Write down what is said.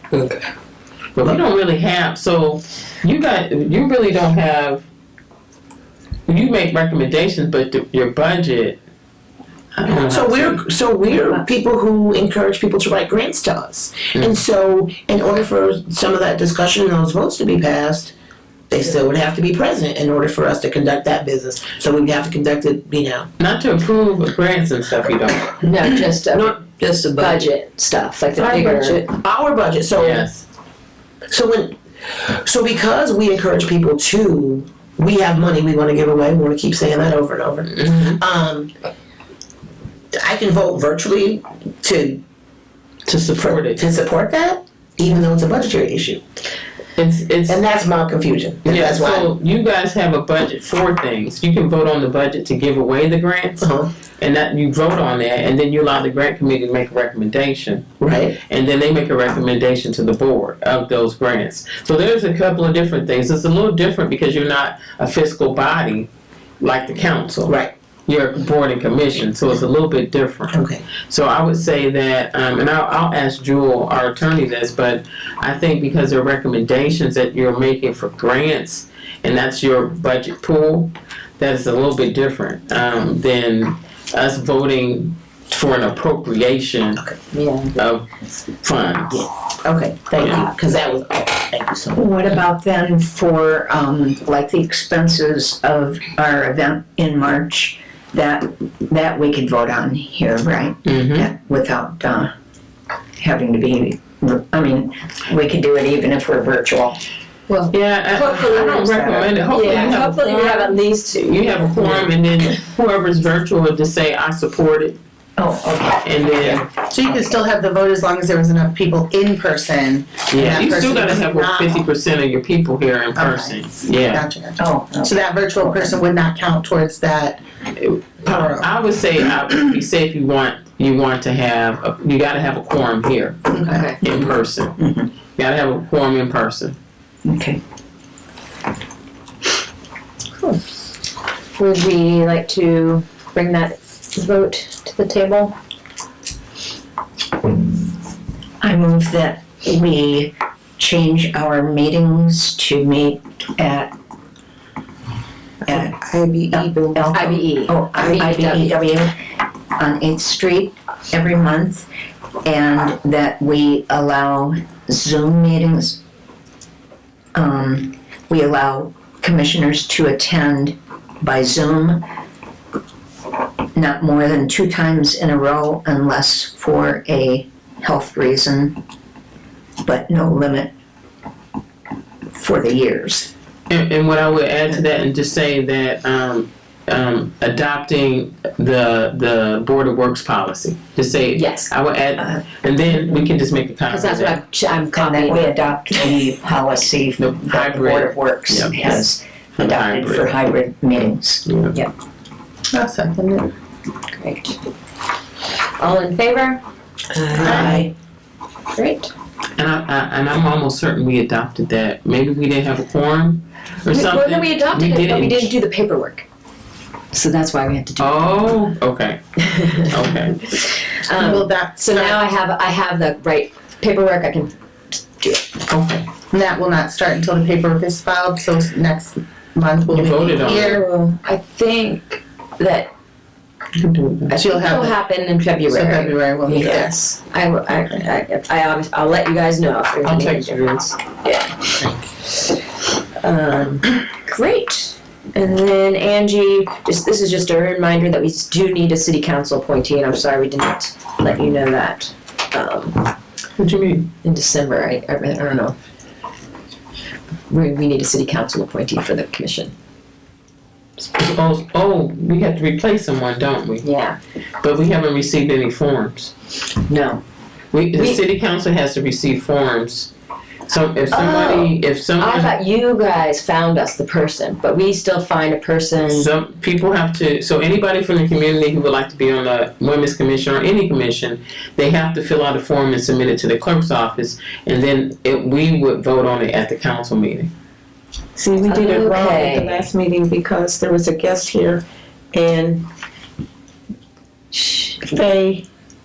Okay. But we don't really have, so you got, you really don't have, you make recommendations, but th- your budget. I don't know. So we're so we're people who encourage people to write grants to us, and so in order for some of that discussion and those votes to be passed, they still would have to be present in order for us to conduct that business. So we'd have to conduct it, you know. Not to approve of grants and stuff, you don't. No, just a Just a budget. budget stuff, like the Our bigger. budget. Our budget. So Yes. so when so because we encourage people to, we have money we want to give away. We want to keep saying that over and over. Um, I can vote virtually to To support it. to support that, even though it's a budgetary issue. It's, it's. And that's my confusion. And Yeah, that's why. so you guys have a budget for things. You can vote on the budget to give away the grants, Uh-huh. and that you vote on that, and then you allow the grant committee to make a recommendation, Right. and then they make a recommendation to the board of those grants. So there's a couple of different things. It's a little different because you're not a fiscal body like the council. Right. You're a board and commission, so it's a little bit different. Okay. So I would say that, um, and I'll, I'll ask Jewel, our attorney, this, but I think because there are recommendations that you're making for grants, and that's your budget pool, that is a little bit different, um, than us voting for an appropriation Yeah. of funds. Okay. Thank you. Because that was. Oh, thank you so much. What about then for, um, like the expenses of our event in March? That, that we could vote on here, right? Mm-hmm. Yeah, Without, uh, having to be, I mean, we could do it even if we're virtual. Yeah, I, I don't recommend it, hopefully you Yeah, have a hopefully we have quorum, at least two. you have a quorum, and then whoever's virtual would just say, I support it, Oh, okay. and then, So you could still have the vote as long as there was enough people in person. Yeah, yeah, you person still gotta have does not- fifty percent of your people here in person, yeah. Gotcha, gotcha. Oh, So that virtual person would not count towards that power. I would say, I would be say if you want, you want to have, a- you gotta have a quorum here Okay. in person. Mhm. Gotta have a quorum in person. okay. Would we like to bring that vote to the table? I move that we change our meetings to meet at, at IBE. Elko- IBE. Oh, IBEW on Eighth Street every month, and that we allow Zoom meetings. Um, we allow commissioners to attend by Zoom not more than two times in a row unless for a health reason, but no limit for the years. And, and what I would add to that and just say that, um, um, adopting the, the Board of Works policy, just say, Yes, I would add, and then we can just make a copy because of that's that. what I'm, I'm And that copying. we adopt the policy The that the Board hybrid. of Works Yep. has for the adopted for hybrid. hybrid meetings. I'll second it. Great. All in favor? Aye. Great. And I, I, and I'm almost certain we adopted that. Maybe we didn't have a quorum or We- Well, something. no, we adopted We it, but we didn't. didn't do the paperwork. So that's why we had to do Oh, okay, it. okay. Um, Will that, So now I have, I have the right paperwork, I can, Okay. that will not start until the paperwork is filed, so next month we'll You be voted on it. here. I think that You can do it. She'll will have it. happen in So February. February will be there. Yes, I, will- I, I, I, obvi- I'll let you guys know if there's I'll any text you. difference. Yeah. Um, great, and then Angie, just, this is just a reminder that we do need a city council appointee, and I'm sorry we didn't let you know that, um, What you mean? in December, I, I really- I don't know. We, we need a city council appointee for the commission, Oh, oh, we have to replace someone, don't we? yeah, But we haven't received any forms. no. We, the We- city council has to receive forms. So if somebody, if I someone, thought you guys found us the person, but we still find a person. some people have to, so anybody from the community who would like to be on the women's commission or any commission, they have to fill out a form and submit it to the clerk's office, and then it, we would vote on it at the council meeting. See, we did it wrong at Okay. the last meeting because there was a guest here and Shh. Faye